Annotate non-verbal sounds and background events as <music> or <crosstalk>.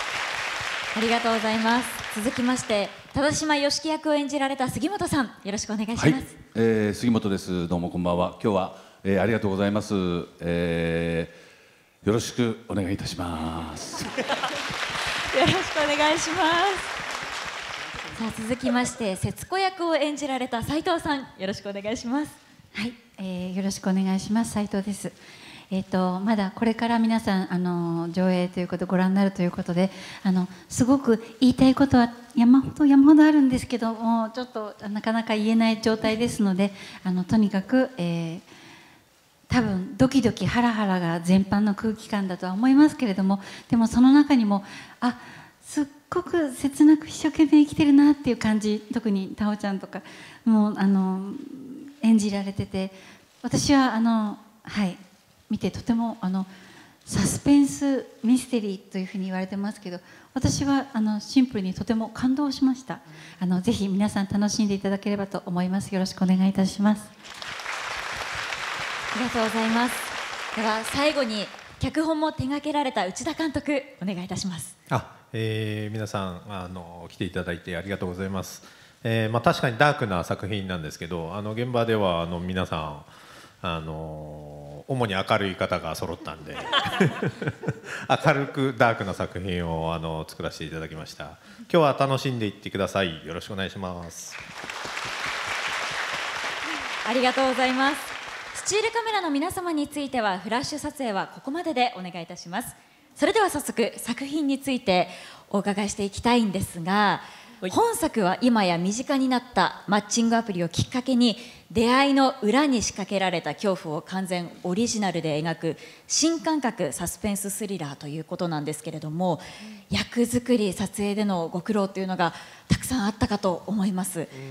ありがとうございます。続きまして忠島義樹役を演じられた杉本さんよろしくお願いします、はい、えー、杉本です。どうもこんばんは。今日は、えー、ありがとうございます、えー、よろしくお願いいたします。<laughs> よろしくお願いしますさあ続きまして節子役を演じられた斉藤さんよろしくお願いします。はい、えー、よろしくお願いします。斉藤です。えーと、まだこれから皆さんあの上映ということご覧になるということであのすごく言いたいことは山ほど山ほどあるんですけどもちょっとなかなか言えない状態ですのであのとにかく、えー、多分ドキドキハラハラが全般の空気感だとは思いますけれどもでもその中にもあすっごく切なく一生懸命生きてるなっていう感じ。特にタオちゃんとかもうあの演じられてて私はあのはい見てとてもあのサスペンスミステリーというふうに言われてますけど私はあのシンプルにとても感動しました。あのぜひ皆さん楽しんでいただければと思います。よろしくお願いいたします。ありがとうございます。では最後に脚本も手掛けられた内田監督お願いいたします。あ、えー、皆さんあの来ていただいてありがとうございます、えー、まあ確かにダークな作品なんですけどあの現場ではあの皆さんあの主に明るい方が揃ったんで <laughs> 明るくダークな作品をあの作らせていただきました。今日は楽しんでいってください。よろしくお願いします。ありがとうございます。スチールカメラの皆様についてはフラッシュ撮影はここまででお願いいたします。それでは早速作品についてお伺いしていきたいんですが本作は今や身近になったマッチングアプリをきっかけに出会いの裏に仕掛けられた恐怖を完全オリジナルで描く新感覚サスペンススリラーということなんですけれども、役作り撮影でのご苦労というのがたくさんあったかと思います、